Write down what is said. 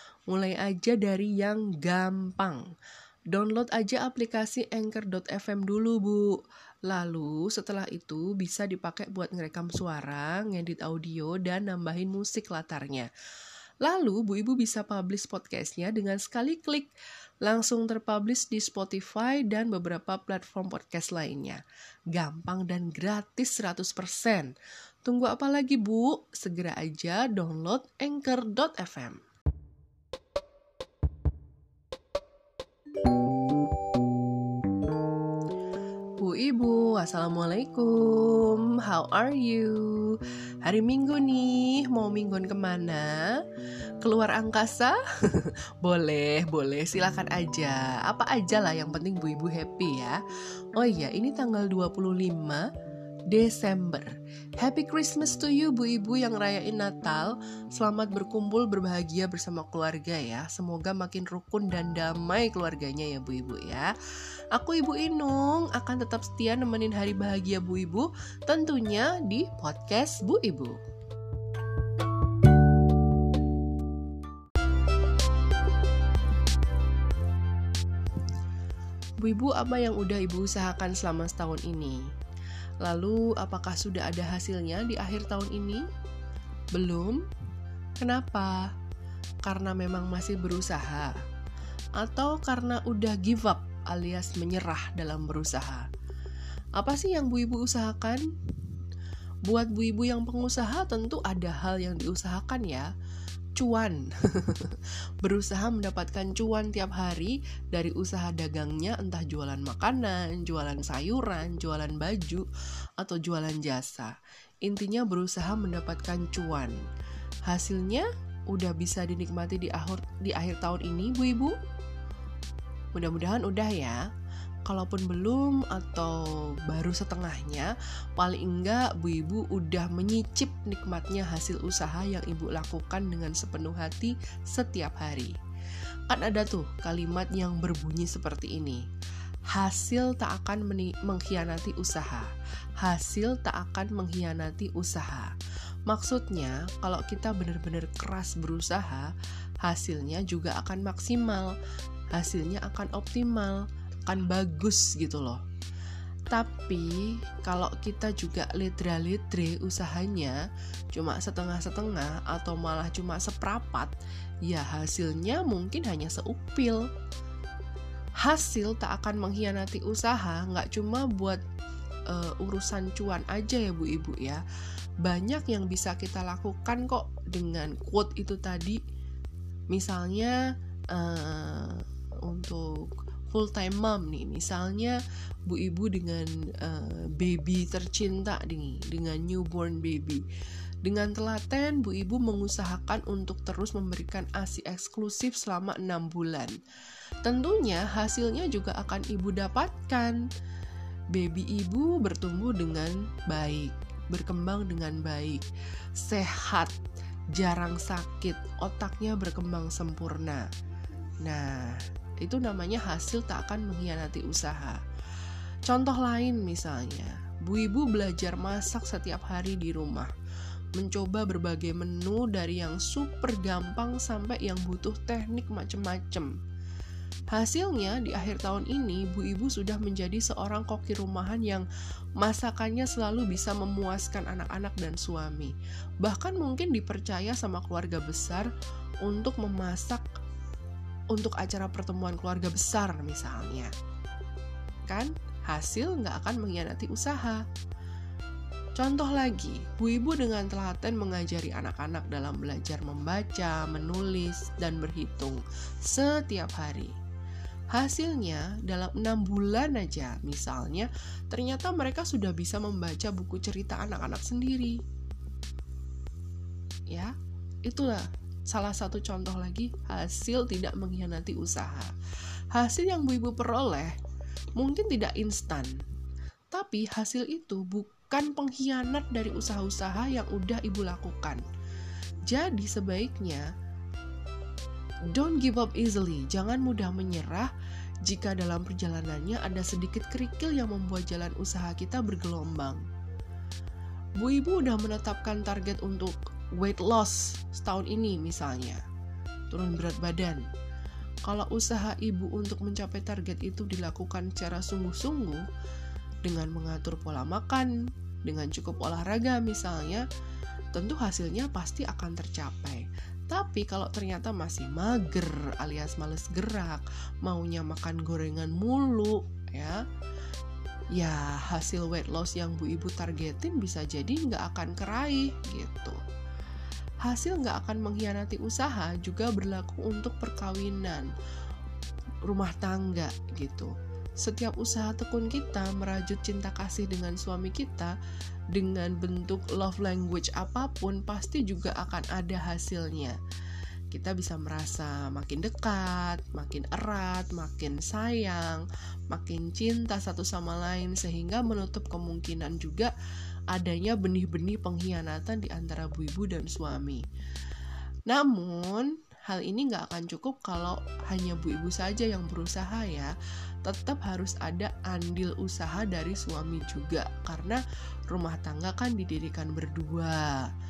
Mulai aja dari yang gampang. Download aja aplikasi Anchor.fm dulu, Bu. Lalu setelah itu bisa dipakai buat ngerekam suara, ngedit audio, dan nambahin musik latarnya. Lalu Bu Ibu bisa publish podcastnya dengan sekali klik langsung terpublish di Spotify dan beberapa platform podcast lainnya. Gampang dan gratis 100%. Tunggu apa lagi Bu? Segera aja download anchor.fm. Bu Ibu, Assalamualaikum. How are you? Hari Minggu nih, mau mingguan ke mana? Keluar angkasa? boleh, boleh, silakan aja. Apa aja lah yang penting Bu Ibu happy ya. Oh iya, ini tanggal 25 Desember. Happy Christmas to you Bu Ibu yang rayain Natal. Selamat berkumpul berbahagia bersama keluarga ya. Semoga makin rukun dan damai keluarganya ya Bu Ibu ya. Aku Ibu Inung akan tetap setia nemenin hari bahagia Bu Ibu tentunya di podcast Bu Ibu. Bu Ibu apa yang udah Ibu usahakan selama setahun ini? Lalu, apakah sudah ada hasilnya di akhir tahun ini? Belum? Kenapa? Karena memang masih berusaha, atau karena udah give up alias menyerah dalam berusaha? Apa sih yang Bu Ibu usahakan? Buat Bu Ibu yang pengusaha, tentu ada hal yang diusahakan, ya cuan. Berusaha mendapatkan cuan tiap hari dari usaha dagangnya entah jualan makanan, jualan sayuran, jualan baju, atau jualan jasa. Intinya berusaha mendapatkan cuan. Hasilnya udah bisa dinikmati di akhir di akhir tahun ini, Bu Ibu? Mudah-mudahan udah ya kalaupun belum atau baru setengahnya, paling enggak Bu Ibu udah menyicip nikmatnya hasil usaha yang Ibu lakukan dengan sepenuh hati setiap hari. Kan ada tuh kalimat yang berbunyi seperti ini. Hasil tak akan mengkhianati usaha. Hasil tak akan mengkhianati usaha. Maksudnya, kalau kita benar-benar keras berusaha, hasilnya juga akan maksimal, hasilnya akan optimal akan bagus gitu loh. Tapi kalau kita juga litre-litre usahanya cuma setengah-setengah atau malah cuma seprapat, ya hasilnya mungkin hanya seupil. Hasil tak akan mengkhianati usaha, nggak cuma buat uh, urusan cuan aja ya bu ibu ya. Banyak yang bisa kita lakukan kok dengan quote itu tadi. Misalnya uh, untuk full time mom nih. Misalnya bu ibu dengan uh, baby tercinta nih dengan newborn baby. Dengan telaten bu ibu mengusahakan untuk terus memberikan asi eksklusif selama enam bulan. Tentunya hasilnya juga akan ibu dapatkan. Baby ibu bertumbuh dengan baik berkembang dengan baik sehat jarang sakit otaknya berkembang sempurna. Nah itu namanya hasil tak akan mengkhianati usaha. Contoh lain misalnya, Bu Ibu belajar masak setiap hari di rumah. Mencoba berbagai menu dari yang super gampang sampai yang butuh teknik macem-macem. Hasilnya di akhir tahun ini Bu Ibu sudah menjadi seorang koki rumahan yang masakannya selalu bisa memuaskan anak-anak dan suami. Bahkan mungkin dipercaya sama keluarga besar untuk memasak untuk acara pertemuan keluarga besar misalnya. Kan hasil nggak akan mengkhianati usaha. Contoh lagi, Bu Ibu dengan telaten mengajari anak-anak dalam belajar membaca, menulis, dan berhitung setiap hari. Hasilnya, dalam enam bulan aja, misalnya, ternyata mereka sudah bisa membaca buku cerita anak-anak sendiri. Ya, itulah salah satu contoh lagi hasil tidak mengkhianati usaha. Hasil yang Bu Ibu peroleh mungkin tidak instan, tapi hasil itu bukan pengkhianat dari usaha-usaha yang udah Ibu lakukan. Jadi sebaiknya don't give up easily, jangan mudah menyerah jika dalam perjalanannya ada sedikit kerikil yang membuat jalan usaha kita bergelombang. Bu Ibu udah menetapkan target untuk weight loss setahun ini misalnya, turun berat badan. Kalau usaha ibu untuk mencapai target itu dilakukan secara sungguh-sungguh dengan mengatur pola makan, dengan cukup olahraga misalnya, tentu hasilnya pasti akan tercapai. Tapi kalau ternyata masih mager alias males gerak, maunya makan gorengan mulu, ya, ya hasil weight loss yang bu ibu targetin bisa jadi nggak akan keraih gitu. Hasil nggak akan mengkhianati usaha juga berlaku untuk perkawinan, rumah tangga gitu. Setiap usaha tekun kita merajut cinta kasih dengan suami kita dengan bentuk love language apa pun pasti juga akan ada hasilnya. Kita bisa merasa makin dekat, makin erat, makin sayang, makin cinta satu sama lain sehingga menutup kemungkinan juga adanya benih-benih pengkhianatan di antara bu ibu dan suami. Namun, hal ini nggak akan cukup kalau hanya bu ibu saja yang berusaha ya tetap harus ada andil usaha dari suami juga karena rumah tangga kan didirikan berdua.